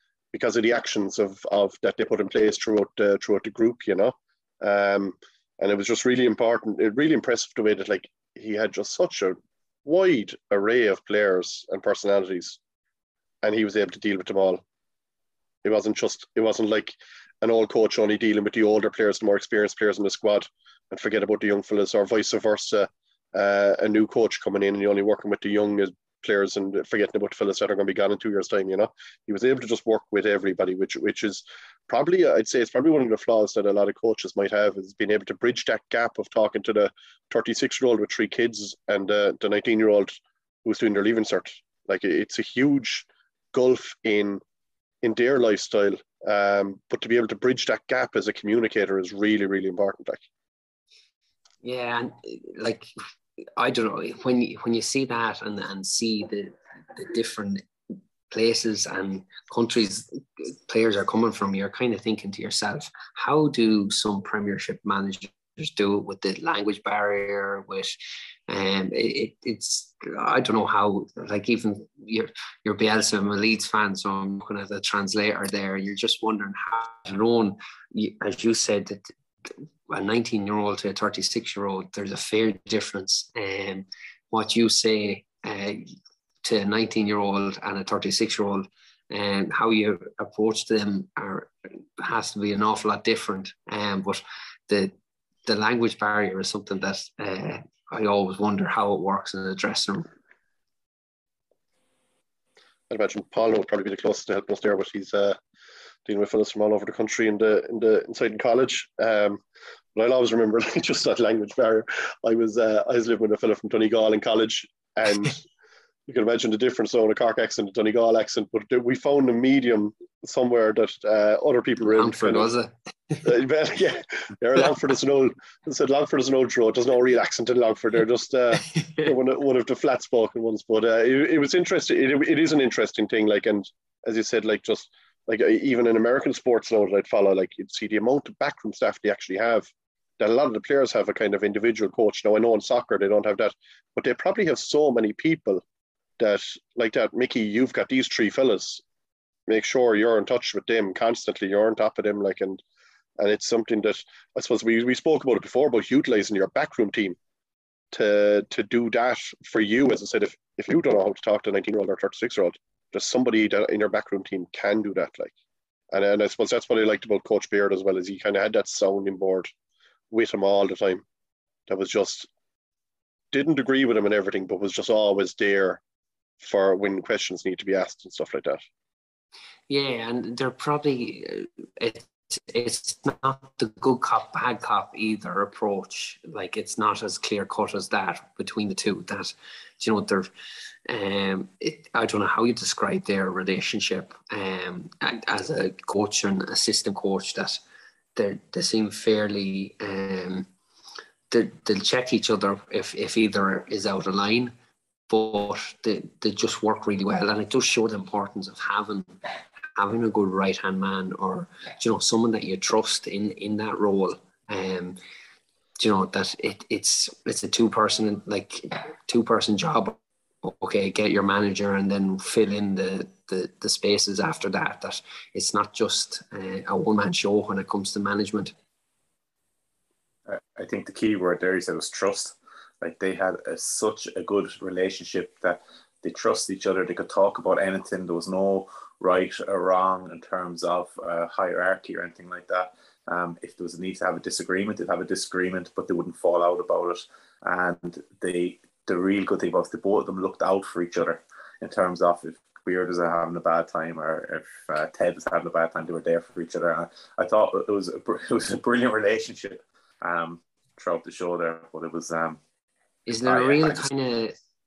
because of the actions of, of that they put in place throughout the, throughout the group, you know. Um, and it was just really important, it really impressive the way that like he had just such a wide array of players and personalities, and he was able to deal with them all. It wasn't just it wasn't like an old coach only dealing with the older players, the more experienced players in the squad, and forget about the young fellas, or vice versa. Uh, a new coach coming in and only working with the young players and forgetting about the fellas that are going to be gone in two years' time. You know, he was able to just work with everybody, which which is probably I'd say it's probably one of the flaws that a lot of coaches might have is being able to bridge that gap of talking to the 36 year old with three kids and uh, the 19 year old who's doing their leaving cert. Like it's a huge gulf in in their lifestyle. Um, but to be able to bridge that gap as a communicator is really really important. Like. Yeah, and like I don't know when you when you see that and and see the the different places and countries players are coming from, you're kind of thinking to yourself, how do some Premiership managers do it with the language barrier? With um, it, it's I don't know how. Like even your your Bielsa, I'm a Leeds fan, so I'm looking at the translator there. You're just wondering how alone, as you said, that a 19 year old to a 36 year old, there's a fair difference. And um, what you say uh, to a 19 year old and a 36 year old, and um, how you approach them are has to be an awful lot different. Um, but the the language barrier is something that uh, I always wonder how it works in the dressing room. I'd imagine Paul would probably be the closest to helping us there, but he's uh, dealing with fellas from all over the country in the in the inside in college. Um, but I'll always remember like, just that language barrier. I was uh, I was living with a fellow from Donegal in college, and you can imagine the difference on a Cork accent, a Donegal accent. But we found a medium somewhere that uh, other people were of, was it? uh, yeah, they're Longford is an old. I said Longford is an old throat. There's no real accent in Longford. They're just uh, one, of, one of the flat spoken ones. But uh, it, it was interesting. It, it is an interesting thing. Like, and as you said, like just like even in American sports now that I'd follow, like you'd see the amount of backroom staff they actually have. That a lot of the players have a kind of individual coach. Now I know in soccer they don't have that, but they probably have so many people that like that. Mickey, you've got these three fellas. Make sure you're in touch with them constantly. You're on top of them, like and and it's something that I suppose we, we spoke about it before about utilizing your backroom team to to do that for you. As I said, if if you don't know how to talk to a 19 year old or 36 year old, there's somebody that in your backroom team can do that. Like, and, and I suppose that's what I liked about Coach Beard as well, is he kind of had that sounding board with him all the time. That was just didn't agree with him and everything, but was just always there for when questions need to be asked and stuff like that. Yeah, and they're probably uh, it's it's not the good cop bad cop either approach. Like it's not as clear cut as that between the two. That you know they're um, it, I don't know how you describe their relationship um, as a coach and assistant coach. That they they seem fairly um, they, they'll check each other if if either is out of line, but they, they just work really well, and it does show the importance of having having a good right hand man or you know someone that you trust in in that role. Um, you know that it, it's it's a two person like two person job okay, get your manager and then fill in the, the, the spaces after that. That it's not just uh, a one man show when it comes to management. I think the key word there is that was trust. Like they had a, such a good relationship that they trust each other. They could talk about anything. There was no right or wrong in terms of uh, hierarchy or anything like that. Um, if there was a need to have a disagreement, they'd have a disagreement, but they wouldn't fall out about it. And they the real good thing about the both of them looked out for each other in terms of if Beard was having a bad time or if uh, Ted was having a bad time, they were there for each other. And I thought it was a, it was a brilliant relationship um, throughout the show there, but it was. Um, Is there a real kind of